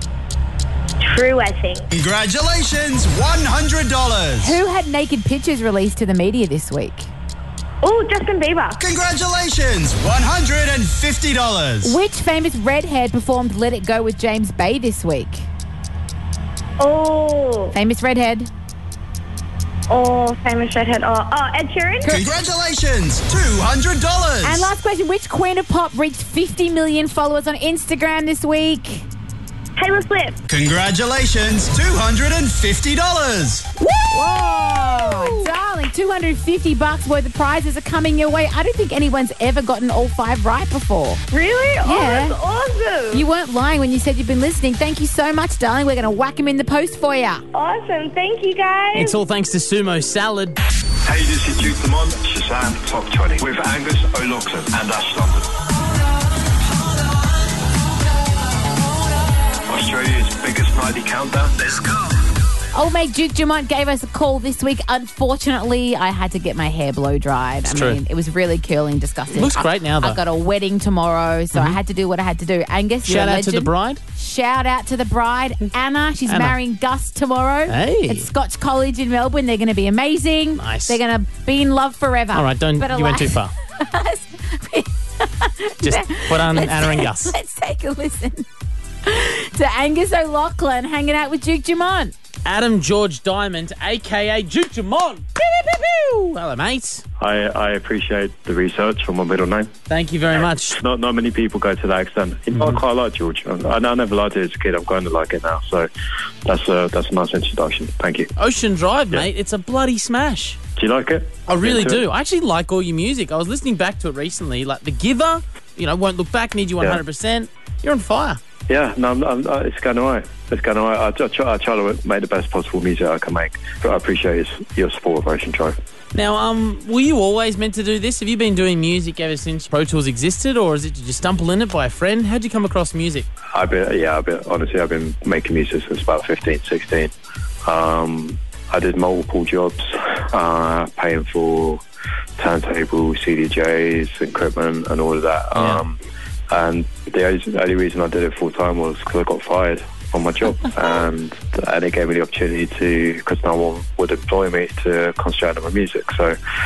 True, I think. Congratulations, $100. Who had naked pictures released to the media this week? Oh, Justin Bieber. Congratulations, $150. Which famous redhead performed Let It Go with James Bay this week? Oh, Famous redhead. oh, famous redhead. Oh, oh, Ed Sheeran. Congratulations, $200. And last question Which queen of pop reached 50 million followers on Instagram this week? Taylor Swift. Congratulations, $250. Whoa! Darling, 250 bucks worth of prizes are coming your way. I don't think anyone's ever gotten all five right before. Really? Yeah. Oh, that's awesome. You weren't lying when you said you've been listening. Thank you so much, darling. We're going to whack him in the post for you. awesome. Thank you, guys. It's all thanks to Sumo Salad. Hey, this is Duke Dumont, Shazam Top 20 with Angus O'Loughlin and Ash London. Australia's biggest nightly countdown. Let's go. Old mate Duke Dumont gave us a call this week. Unfortunately, I had to get my hair blow dried. I true. mean, it was really curling, disgusting. Looks I- great now, though. Mm-hmm. I've got a wedding tomorrow, so I had to do what I had to do. Angus, you're Shout a out to the legend. bride. Shout out to the bride, Anna. She's Anna. marrying Gus tomorrow. Hey. At Scotch College in Melbourne. They're going to be amazing. Nice. They're going to be in love forever. All right, don't. But you went alas- too far. Just put on Let's- Anna and Gus. Let's take a listen to Angus O'Loughlin hanging out with Duke Dumont. Adam George Diamond, aka Duke Dumont. Pew, pew, pew, pew. Hello, mate. I, I appreciate the research on my middle name. Thank you very much. Not not many people go to that extent. You know, I quite like George. I, I never liked it as a kid. I'm going to like it now. So that's a, that's a nice introduction. Thank you. Ocean Drive, mate. It's a bloody smash. Do you like it? I really Into it? do. I actually like all your music. I was listening back to it recently, like The Giver. You know, won't look back. Need you one hundred percent. You're on fire. Yeah, no, I'm, I'm, uh, it's going away. It's going away. I, I, try, I try to make the best possible music I can make. But I appreciate your, your support of Ocean Drive. Now, um, were you always meant to do this? Have you been doing music ever since Pro Tools existed, or is it did you stumble in it by a friend? How'd you come across music? I've been, yeah, I've been, honestly, I've been making music since about 15, 16. Um, I did multiple jobs, uh, paying for turntable, CDJs, equipment, and all of that. Yeah. Um, and the only, the only reason I did it full time was because I got fired from my job, and and it gave me the opportunity to because no one would employ me to concentrate on my music. So